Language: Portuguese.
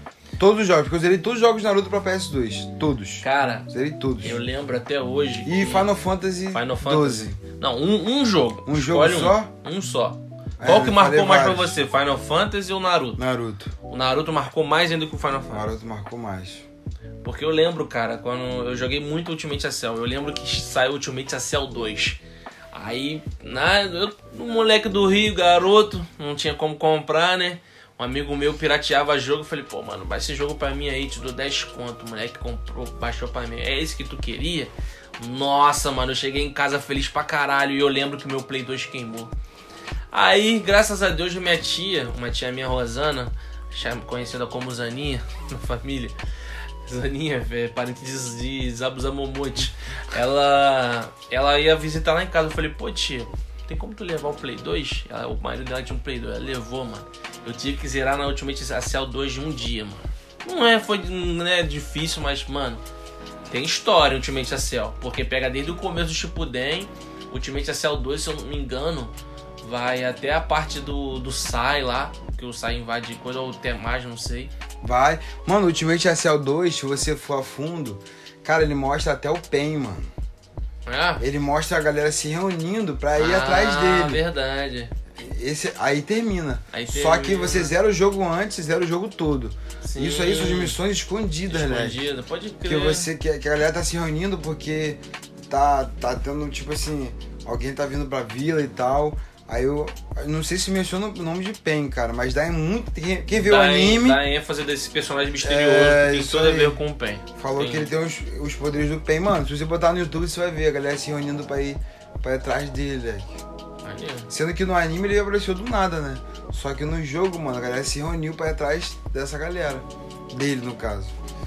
Todos os jogos, porque eu zerei todos os jogos de Naruto pra PS2. Todos. Cara, Zerei todos. eu lembro até hoje. E que- Final Fantasy Final 12. Fantasy. Não, um, um jogo. Um jogo Escolhe só? Um, um só. É, Qual que eu marcou falei mais pra vários. você? Final Fantasy ou Naruto? Naruto. O Naruto marcou mais ainda que o Final O Fantasy. Naruto marcou mais. Porque eu lembro, cara, quando eu joguei muito Ultimate Acel. Eu lembro que saiu Ultimate Acel 2. Aí, na, eu, um moleque do Rio, garoto, não tinha como comprar, né? Um amigo meu pirateava jogo. Eu falei, pô, mano, baixa esse jogo pra mim aí, te dou 10 conto. O moleque comprou, baixou pra mim. É esse que tu queria? Nossa, mano, eu cheguei em casa feliz pra caralho. E eu lembro que meu Play 2 queimou. Aí, graças a Deus, minha tia, uma tia minha, Rosana, cham- conhecida como Zaninha, na família. Zaninha, é parente de, de Zabuzamomote. Ela, ela ia visitar lá em casa. Eu falei, pô, tia, tem como tu levar o Play 2? Ela- o marido dela tinha um Play 2. Ela levou, mano. Eu tive que zerar na Ultimate Cell 2 de um dia, mano. Não é, foi não é difícil, mas, mano, tem história Ultimate Cell. Porque pega desde o começo do Shippuden, Ultimate Cell 2, se eu não me engano, vai até a parte do, do Sai lá, que o Sai invade coisa, ou até mais, não sei. Vai. Mano, Ultimate SL 2, se você for a fundo, cara, ele mostra até o PEN, mano. É? Ele mostra a galera se reunindo pra ir Ah, atrás dele. verdade. Esse, aí termina. Aí Só que termina. você zera o jogo antes, zera o jogo todo. Sim. Isso aí são as missões escondidas, né? Escondido, pode Que, crer. você, que, que a galera tá se reunindo porque tá, tá tendo, tipo assim, alguém tá vindo pra vila e tal. Aí eu, eu não sei se menciona o nome de PEN, cara, mas dá em muito. Quem, quem vê o dá, anime. dá ênfase desse personagem misterioso É, que tem isso tudo a aí. ver com o Pen. Falou que ele tem os, os poderes do Pain. Mano, se você botar no YouTube, você vai ver a galera se reunindo pra ir, pra ir atrás dele. né? Maneiro. Sendo que no anime ele apareceu do nada, né? Só que no jogo, mano, a galera se reuniu pra ir atrás dessa galera. Dele, no caso.